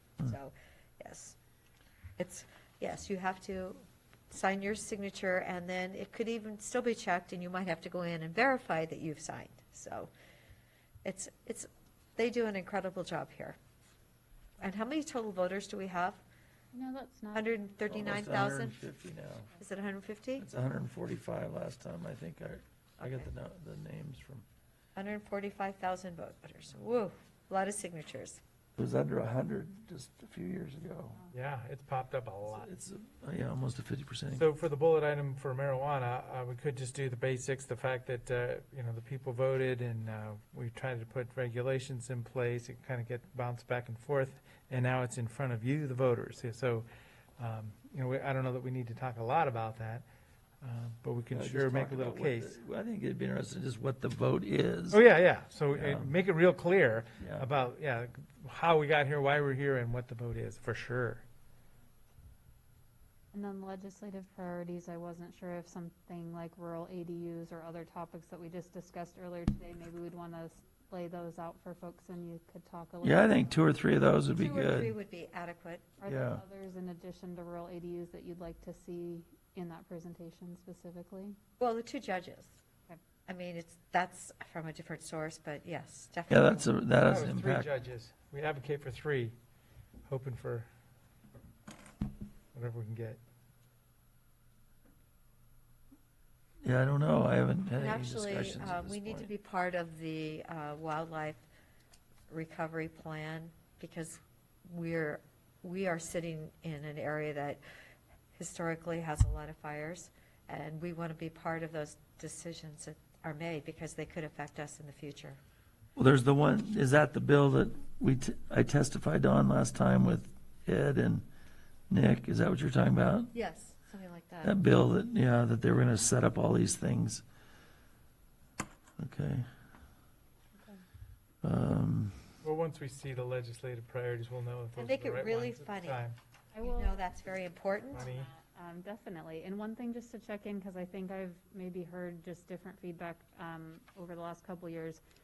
Hmm. So, yes. It's, yes, you have to sign your signature, and then it could even still be checked, and you might have to go in and verify that you've signed. So it's, it's, they do an incredible job here. And how many total voters do we have? No, that's not. 139,000? Almost 150 now. Is it 150? It's 145 last time, I think. I, I got the, no- the names from, 145,000 voters. Woo, a lot of signatures. it was under 100 just a few years ago. Yeah, it's popped up a lot. It's, uh, yeah, almost a 50% So for the bullet item for marijuana, uh, we could just do the basics, the fact that, uh, you know, the people voted and, uh, we tried to put regulations in place, it kind of get bounced back and forth, and now it's in front of you, the voters. Yeah, So, um, you know, we, I don't know that we need to talk a lot about that, uh, but we Yeah, can just sure make talk a little about what the- case. well, I think it'd be interesting just what the vote is. Oh, yeah, yeah, so Yeah. uh, make it real clear Yeah. about, yeah, how we got here, why we're here, and what the vote is, for sure. And then legislative priorities, I wasn't sure if something like rural ADUs or other topics that we just discussed earlier today, maybe we'd want to lay those out for folks and you could talk a little. Yeah, I bit think two or three of those would be Two or three good. would be adequate. Are there yeah. others in addition to rural ADUs that you'd like to see in that presentation specifically? Well, the two judges. Okay. I mean, it's, that's from a different source, but yes, Yeah, definitely. that's, a that has That an was Three impact. judges. We advocate for three, hoping for whatever we can get. Yeah, I don't know. I haven't had And any actually, discussions uh, at we this need to point. be part of the uh, wildlife recovery plan because we're, we are sitting in an area that historically has a lot of fires. And we want to be part of those decisions that are made because they could affect us in the future. Well, there's the one, is that the bill that we, t- I testified on last time with Ed and Nick? Is that what you're talking about? Yes, something like that. That bill that, yeah, that they were gonna set up all these things. Okay. Um, Well, once we see the legislative priorities, we'll know if And those make are the it right really ones at the funny. time. I You will- know, that's very important. Funny. Um, definitely. And one thing just to check in, because I think I've maybe heard just different feedback, um, over the last couple years.